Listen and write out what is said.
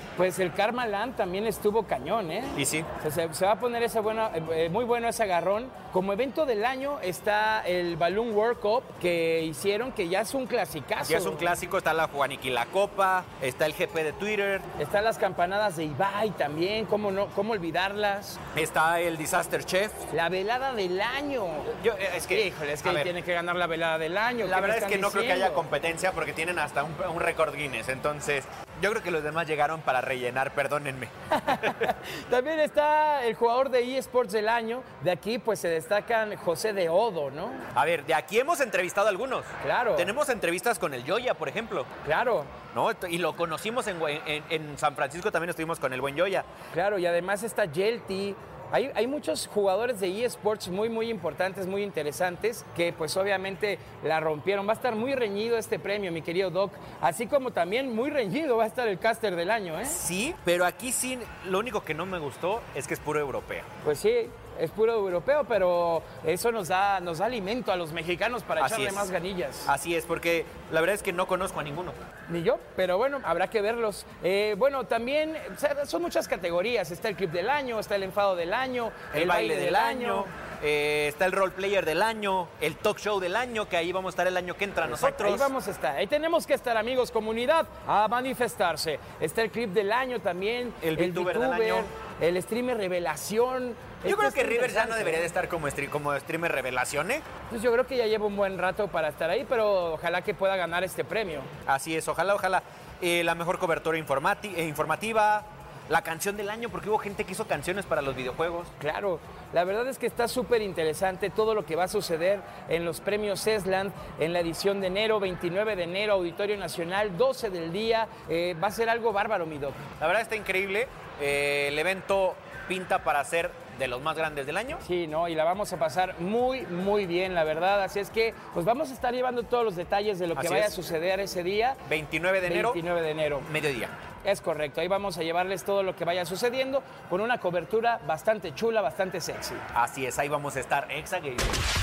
Pues el Karma Land también estuvo cañón, ¿eh? Y sí. O sea, se, se, va a poner ese bueno, eh, muy bueno ese agarrón. Como evento del año está el Balloon World Cup que hicieron, que ya es un clasicazo. Ya es un clásico, está la Juaniqui la Copa, está el GP de Twitter. Están las campanadas de Ibai también, ¿cómo, no, cómo olvidarlas? Está el Disaster Chef. La velada del año. Yo, eh, es que, Híjole, es que ver, tienen que ganar la velada del año. La verdad es que no diciendo? creo que haya competencia porque tienen hasta un, un récord Guinness, entonces... Yo creo que los demás llegaron para rellenar, perdónenme. También está el jugador de eSports del año. De aquí, pues se destacan José de Odo, ¿no? A ver, de aquí hemos entrevistado a algunos. Claro. Tenemos entrevistas con el Yoya, por ejemplo. Claro. ¿no? Y lo conocimos en, en, en San Francisco, también estuvimos con el buen Yoya. Claro, y además está Yelty, hay, hay, muchos jugadores de eSports muy, muy importantes, muy interesantes, que pues obviamente la rompieron. Va a estar muy reñido este premio, mi querido Doc. Así como también muy reñido va a estar el caster del año, ¿eh? Sí, pero aquí sí, lo único que no me gustó es que es puro europeo. Pues sí, es puro europeo, pero eso nos da, nos da alimento a los mexicanos para Así echarle es. más ganillas. Así es, porque la verdad es que no conozco a ninguno. Ni yo, pero bueno, habrá que verlos. Eh, bueno, también o sea, son muchas categorías. Está el clip del año, está el enfado del año, el, el baile, del, del año. año. Eh, está el role player del año, el talk show del año, que ahí vamos a estar el año que entra Exacto, nosotros. Ahí vamos a estar, ahí tenemos que estar, amigos, comunidad, a manifestarse. Está el clip del año también, el, el VTuber, VTuber del año. el streamer revelación. Yo este creo que River ya no debería de estar como, stream, como streamer revelación, ¿eh? Pues yo creo que ya lleva un buen rato para estar ahí, pero ojalá que pueda ganar este premio. Así es, ojalá, ojalá. Eh, la mejor cobertura informati eh, informativa, la canción del año, porque hubo gente que hizo canciones para los videojuegos. Claro, la verdad es que está súper interesante todo lo que va a suceder en los premios Esland en la edición de enero, 29 de enero, Auditorio Nacional, 12 del día. Eh, va a ser algo bárbaro, mi doc. La verdad está increíble. Eh, el evento pinta para ser de los más grandes del año. Sí, no, y la vamos a pasar muy, muy bien, la verdad. Así es que, pues vamos a estar llevando todos los detalles de lo que Así vaya es. a suceder ese día. 29 de enero. 29 de enero. Mediodía. Es correcto, ahí vamos a llevarles todo lo que vaya sucediendo con una cobertura bastante chula, bastante sexy. Así es, ahí vamos a estar, Exa Gaming.